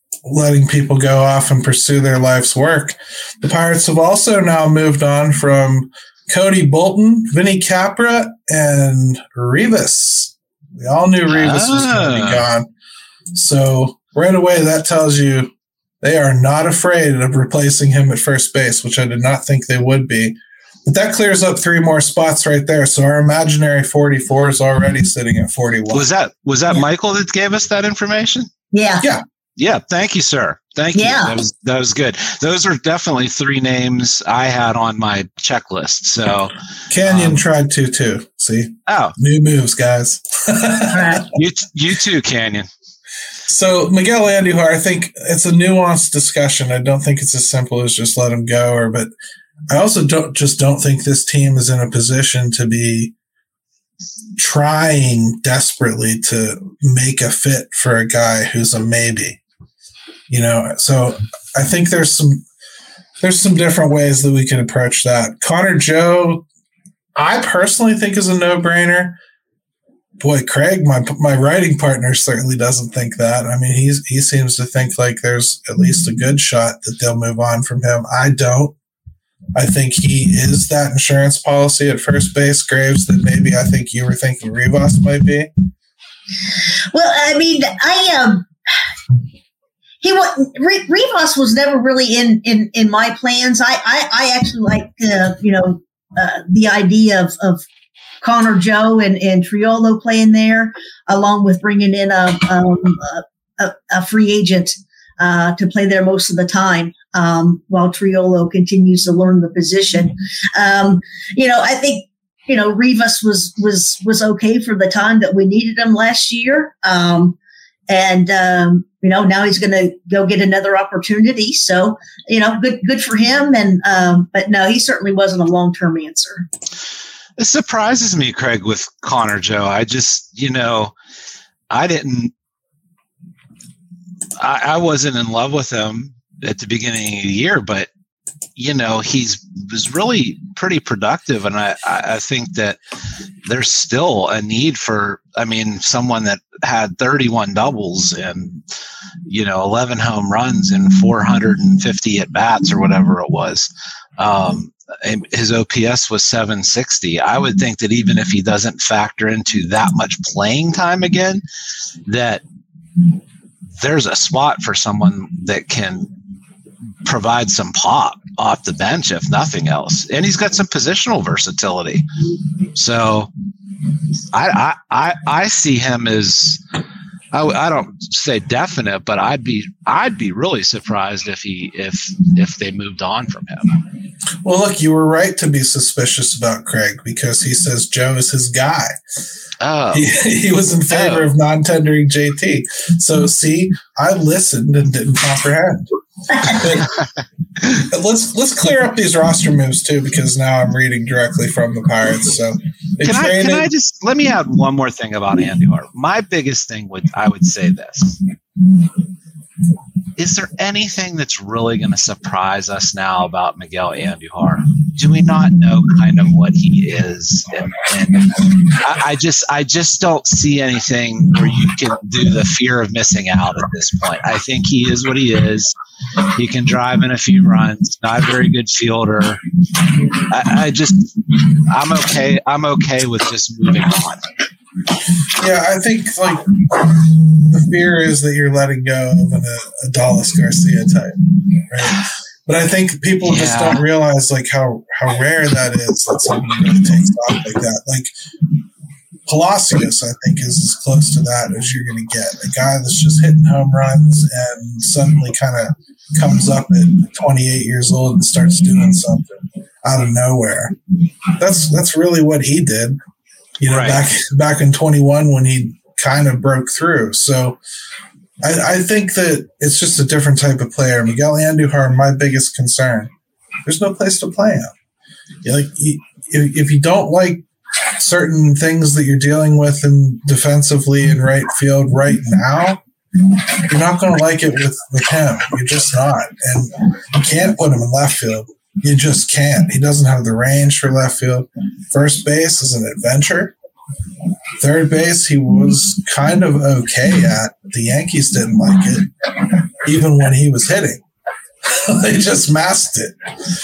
letting people go off and pursue their life's work, the Pirates have also now moved on from Cody Bolton, Vinny Capra, and Rivas. We all knew Rivas was going to be Ah. gone. So right away, that tells you they are not afraid of replacing him at first base, which I did not think they would be. But that clears up three more spots right there. So our imaginary 44 is already sitting at 41. Was that, was that Yeah. Michael that gave us that information? Yeah. Yeah. Yeah, thank you, sir. Thank Yeah. you. That was that was good. Those are definitely three names I had on my checklist. So, Canyon Um, tried to too. See, oh, new moves, guys. You you too, Canyon. so Miguel Andujar, I think it's a nuanced discussion. I don't think it's as simple as just let him go, or but I also don't just don't think this team is in a position to be trying desperately to make a fit for a guy who's a maybe. You know, so I think there's some there's some different ways that we can approach that. Connor Joe, I personally think is a no brainer. Boy, Craig, my my writing partner certainly doesn't think that. I mean, he's he seems to think like there's at least a good shot that they'll move on from him. I don't. I think he is that insurance policy at first base, Graves, that maybe I think you were thinking Rivas might be. Well, I mean, I um, he was Rivas was never really in in in my plans. I I, I actually like uh, you know uh, the idea of of Connor Joe and and Triolo playing there, along with bringing in a um, a, a, a free agent uh, to play there most of the time. Um, while Triolo continues to learn the position, um, you know, I think you know, Rivas was was was okay for the time that we needed him last year. Um, and um, you know, now he's going to go get another opportunity. So, you know, good good for him. And um, but no, he certainly wasn't a long term answer. It surprises me, Craig, with Connor Joe. I just, you know, I didn't, I, I wasn't in love with him at the beginning of the year, but you know, he's was really pretty productive, and I, I I think that there's still a need for, I mean, someone that had 31 doubles and you know 11 home runs and 450 at bats or whatever it was. Um, his OPS was 760. I would think that even if he doesn't factor into that much playing time again, that there's a spot for someone that can provide some pop off the bench, if nothing else. And he's got some positional versatility. So I I I, I see him as I, I don't say definite, but I'd be I'd be really surprised if he if if they moved on from him. Well, look, you were right to be suspicious about Craig because he says Joe is his guy. Oh. He, he was in favor Oh. of non-tendering JT. So, see, I listened and didn't comprehend. Let's let's clear up these roster moves too, because now I'm reading directly from the Pirates. So Can I, can I just let me add one more thing about Andujar? My biggest thing would I would say this. Is there anything that's really going to surprise us now about Miguel Andujar? Do we not know kind of what he is? And, and I, I just I just don't see anything where you can do the fear of missing out at this point. I think he is what he is. He can drive in a few runs. Not a very good fielder. I, I just I'm okay. I'm okay with just moving on. Yeah, I think like the fear is that you're letting go of an uh, Adolis Garcia type, right? But I think people just don't realize like how how rare that is that someone really takes off like that. Like Palacios, I think, is as close to that as you're going to get. A guy that's just hitting home runs and suddenly kind of comes up at 28 years old and starts doing something out of nowhere. That's that's really what he did. You know, Right. back back in 21 when he kind of broke through. So I, I think that it's just a different type of player. Miguel Andujar, my biggest concern. There's no place to play him. You like if, if you don't like certain things that you're dealing with in defensively in right field right now, you're not going to like it with, with him. You're just not. And you can't put him in left field. You just can't. He doesn't have the range for left field. First base is an adventure. Third base, he was kind of okay at. The Yankees didn't like it, even when he was hitting. they just masked it.